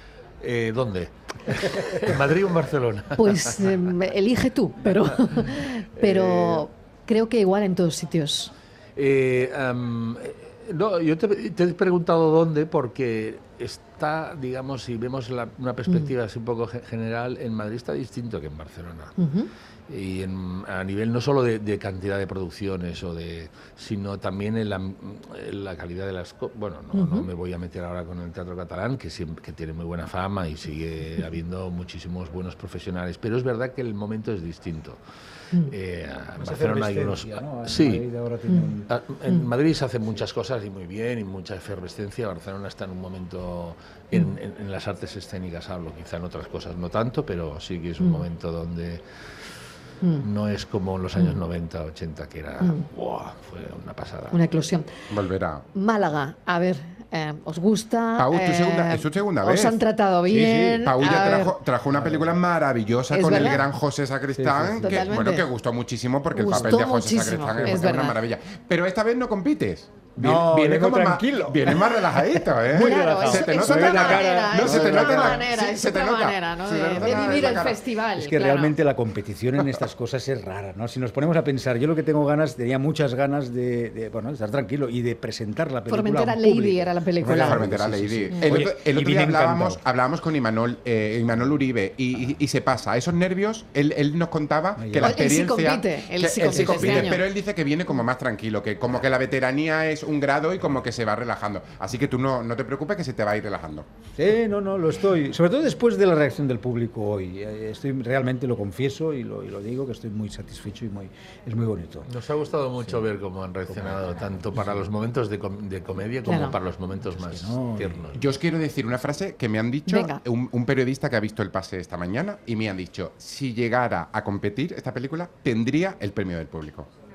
Eh, ¿Dónde? ¿En Madrid o en Barcelona? Pues eh, elige tú, pero, pero creo que igual en todos sitios. Eh, eh, no, yo te, te he preguntado dónde porque está, digamos, si vemos la- una perspectiva así un poco ge- general, en Madrid está distinto que en Barcelona. Y en- a nivel no solo de, de cantidad de producciones, o de, sino también en la, en la calidad de las. Bueno, no, no me voy a meter ahora con el teatro catalán, que, siempre, que tiene muy buena fama y sigue habiendo muchísimos buenos profesionales, pero es verdad que el momento es distinto. Eh, en Barcelona hay unos... Sí, Madrid ahora tiene un- Ah, En Madrid se hacen muchas cosas y muy bien, y mucha efervescencia. Barcelona está en un momento, en, en- en las artes escénicas hablo, quizá en otras cosas no tanto, pero sí que es un momento donde no es como en los años 90, 80, que era, ¡buah! fue una pasada. Una eclosión. Volverá. Málaga, a ver, eh, ¿os gusta? Pau, tu segunda- es tu segunda ¿Os vez. han tratado Sí, sí. bien? Pau A ya trajo, trajo una película maravillosa con el gran José Sacristán, Sí, sí, sí. que bueno que gustó muchísimo porque Gustó el papel de José muchísimo, Sacristán es es, una maravilla. Pero esta vez no compites. No, viene como más, tranquilo. viene más relajadito, ¿eh? Muy Claro, relajado. Se te es nota la cara. manera, No, se te nota la- manera, es De, vivir el festival. Es que claro. realmente la competición en estas cosas es rara, ¿no? Si nos ponemos a pensar, yo lo que tengo ganas, tenía muchas ganas de, de, bueno, de estar tranquilo y de presentar la película. Formentera Lady era la película. Formentera Formentera sí, sí, Lady. sí. El Oye, otro, el otro día hablábamos, hablábamos con Imanol, eh, Imanol Uribe y, y- y se pasa. Esos nervios, él, él nos contaba Ahí que la Él sí experiencia. compite, él sí compite pero él dice que viene como más tranquilo, que como que la veteranía es un grado y como que se va relajando. Así que tú no, no te preocupes que se te va a ir relajando. Sí, no, no, lo estoy. Sobre todo después de la reacción del público hoy. Eh, Estoy realmente lo confieso y lo, y lo digo que estoy muy satisfecho y muy, es muy bonito. Nos ha gustado mucho ver cómo han reaccionado, tanto para los momentos de, com- de comedia como Claro. para los momentos más no, tiernos. Yo os quiero decir una frase que me han dicho un, un periodista que ha visto el pase esta mañana y me han dicho, si llegara a competir esta película, tendría el premio del público.